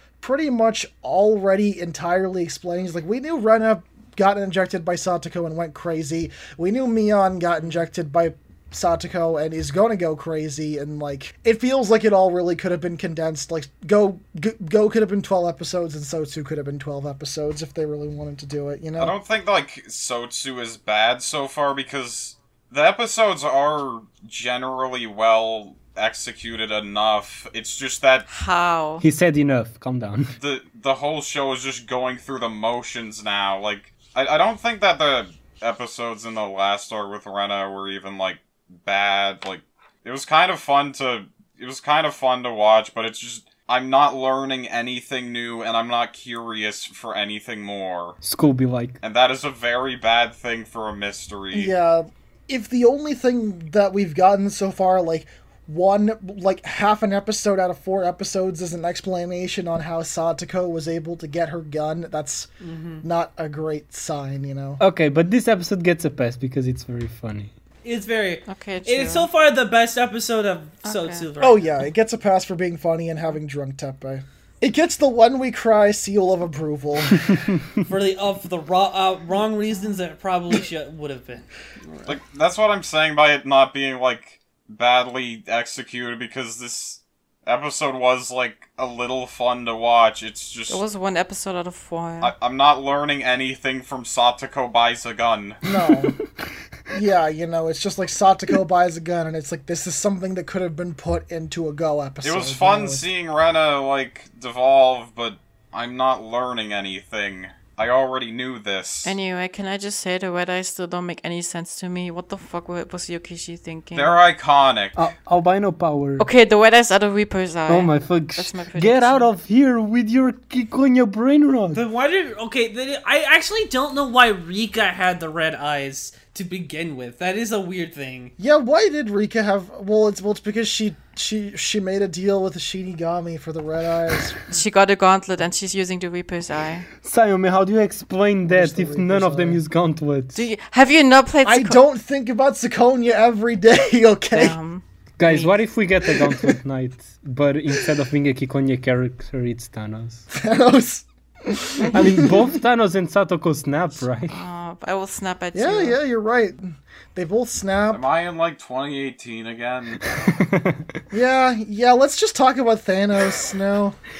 pretty much already entirely explains. Like we knew Rena got injected by Satoko and went crazy. We knew Mion got injected by Satoko and is going to go crazy. And like it feels like it all really could have been condensed. Like go go, go could have been twelve episodes, and Sotsu could have been twelve episodes if they really wanted to do it. You know. I don't think like Sotsu is bad so far because the episodes are generally well executed enough. It's just that How? He said enough, calm down. the the whole show is just going through the motions now. Like I, I don't think that the episodes in the last arc with Rena were even like bad. Like it was kind of fun to it was kind of fun to watch, but it's just I'm not learning anything new and I'm not curious for anything more. School be like, And that is a very bad thing for a mystery. Yeah. If the only thing that we've gotten so far, like, one like half an episode out of four episodes is an explanation on how Satoko was able to get her gun. That's not a great sign, you know. Okay, but this episode gets a pass because it's very funny. It's very. Okay, true. It's so far the best episode of Sotsu. right Oh yeah, it gets a pass for being funny and having drunk Teppe. It gets the one we cry seal of approval. for the uh, for the ro- uh, wrong reasons that it probably should would have been. Like that's what I'm saying by it not being like badly executed because this episode was like a little fun to watch. It's just It was one episode out of four. I, I'm not learning anything from Satoko buys a gun. No. yeah, you know, it's just like Satoko buys a gun, and it's like this is something that could have been put into a Go episode. It was you fun know, it's- seeing Rena like devolve, but I'm not learning anything. I already knew this. Anyway, can I just say the red eyes still don't make any sense to me? What the fuck wa- was Yokishi thinking? They're iconic. Al- albino power. Okay, the red eyes are the Reaper's eye. Oh my fuck. That's my Get prediction. out of here with your Kikonya brain rot. Then why did okay? Then I actually don't know why Rika had the red eyes to begin with. That is a weird thing. Yeah, why did Rika have? Well, it's well, it's because she she she made a deal with the Shinigami for the red eyes. She got a gauntlet and she's using the Reaper's eye. Sayome, how do you explain that the if none of them Reaper's use gauntlets? uh, Do you, have you not played? I Sequ- don't think about Sakonia every day. Okay. Damn. Guys, what if we get a gauntlet knight, but instead of being a Kikonya character, it's Thanos? Thanos. I mean, both Thanos and Satoko snap, right? Oh, I will snap at Yeah, you. yeah, you're right. They both snap. Am I in like 2018 again? Yeah, yeah. Let's just talk about Thanos now.